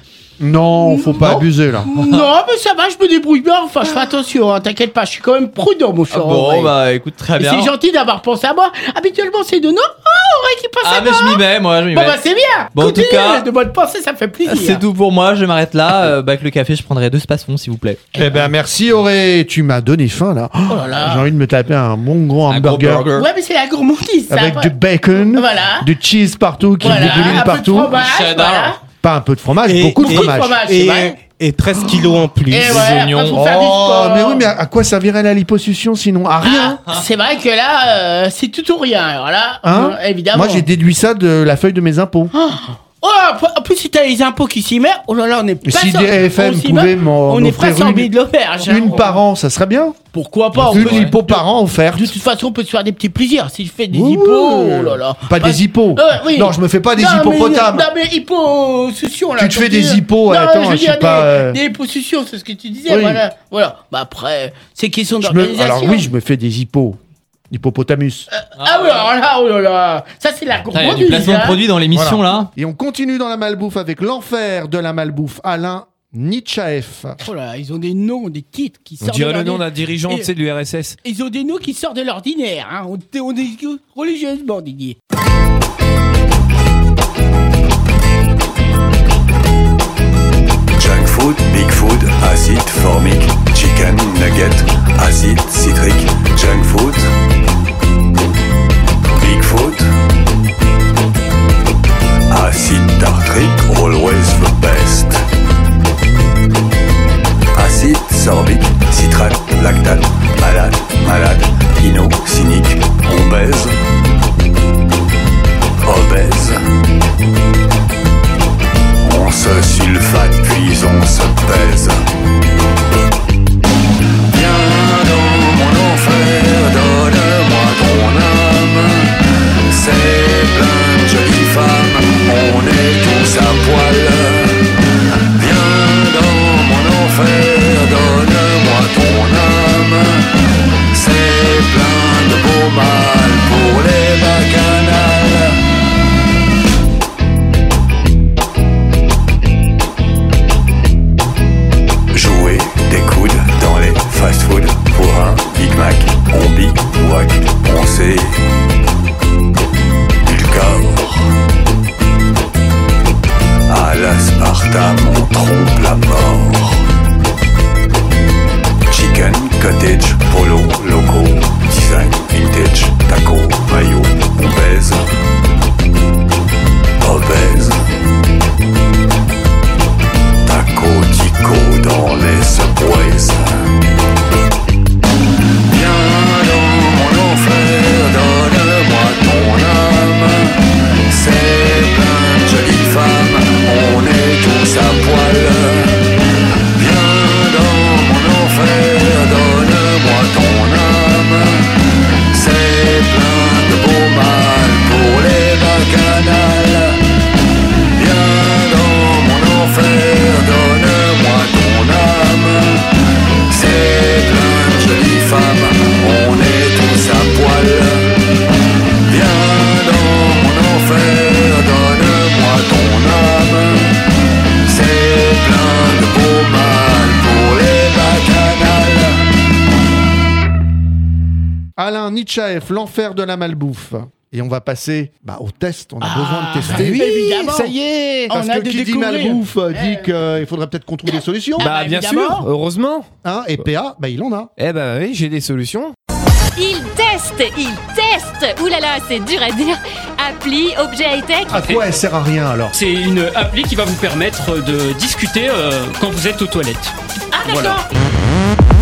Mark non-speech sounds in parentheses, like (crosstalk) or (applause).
Non, faut pas abuser là. (laughs) Non, mais ça va, je me débrouille bien. Enfin, je fais attention, hein, t'inquiète pas, je suis quand même prudent, mon cher. Bon, Auré. bah écoute, très Et bien. c'est gentil d'avoir pensé à moi. Habituellement, c'est de non. Oh, Auré qui pense Ah, à mais moi. je m'y mets, moi, je m'y Bon, mets. bah, c'est bien. Bon, en Continue, tout cas, de bonne pensée, ça me fait plaisir. c'est tout pour moi, je m'arrête là. Euh, bah, avec le café, je prendrai deux spassons, s'il vous plaît. Eh ben merci Auré, tu m'as donné faim là. Oh là là. J'ai envie de me taper un bon gros gros hamburger. burger. Ouais, mais c'est la gourmandise, ça. Avec après. du bacon, Voilà. du cheese partout, qui Voilà, de un l'huile peu partout. de fromage, Cheddar. voilà. Pas un peu de fromage, beaucoup de beaucoup de fromage. fromage, c'est vrai. et 13 kilos en plus. Et ouais, après, faut faire du Oh, sport. mais oui, mais à à quoi servirait la liposuction sinon À rien. Ah, c'est vrai que là, euh, c'est tout ou rien. Alors là, Hein euh, évidemment. Moi, j'ai déduit ça de la feuille de mes impôts. Oh, en plus, si t'as les impôts qui s'y mettent, oh là là, on est pas si sans- DFM on s'y pouvait met- m'en On est offrir pas sorti une- de l'auberge. hein. Une par an, ça serait bien. Pourquoi pas on Une peut- lipo par an offerte. De toute façon, on peut se faire des petits plaisirs. Si je fais des Oui, hippos, oh là là. Pas des hippos. Euh, oui. Non, je me fais pas des Non, mais- hippopotames. Non, mais hippos, succion, là. Tu te comme fais des dis. hippos, Non, attends, je veux je sais dire pas, des- euh. Des hipposuctions, c'est ce que tu disais, Oui. voilà. Voilà. Bah après, c'est question Je me- d'organisation. Alors oui, je me fais des hippos. Hippopotamus. Ah oui, alors là, oh là là. Ça, c'est la Putain, il y a gourmandise. du placement de hein. produits dans l'émission Voilà. là. Et on continue dans la malbouffe avec l'enfer de la malbouffe. Alain Nietzsche. Oh là, là, ils ont des noms, des titres qui On sortent. dirait de le nom d'un l'ordinaire. dirigeant Et- tu sais, de l'URSS. Ils ont des noms qui sortent de l'ordinaire. Hein. On, on est religieusement, Didier. Junk food, big food, acide formique, chicken nugget, acide citrique, junk food, big food, acide tartrique, always the best. Acide sorbique, citrate, lactate, malade, malade, ino, cynique, on baise, obèse. On se sulfate puis on se pèse. Viens dans mon enfer, donne-moi ton âme. C'est plein de jolies femmes, on est tous à poil. Viens dans mon enfer, donne-moi ton âme. C'est plein de beaux mâles pour les bacchanales. Jouer des coudes dans les fast-food pour un Big Mac. On bivouac, on sait du corps. À l'aspartame, on trompe la mort. Chicken, cottage, polo, loco, design, vintage, taco, maillot, on baise. Obèse. Taco Tico dans les subways. Viens dans mon enfer, donne-moi ton âme. C'est plein de jolies femmes, on est tous à poil. Viens dans mon enfer, donne-moi ton âme. C'est plein de beaux mâles pour les bacchanales. Viens dans mon enfer, donne-moi ton âme. C'est plein de jolies femmes, on est tous à poil. Viens dans mon enfer, donne-moi ton âme. C'est plein de beaux mâles pour les bacchanales. Alain Nietzsche, l'enfer de la malbouffe. Et on va passer bah, au test. On a besoin de bah tester. oui, évidemment. ça y est. On Parce a que de qui dit découvrir. Eh. malbouffe euh, dit qu'il faudrait peut-être qu'on trouve des solutions. Bah, bien sûr, heureusement. et PA, bah, il en a. Eh bah oui, j'ai des solutions. Il teste, il teste Ouh là là, c'est dur à dire. Appli, objet high-tech. À quoi elle sert à rien alors C'est une appli qui va vous permettre de discuter euh, quand vous êtes aux toilettes. Ah d'accord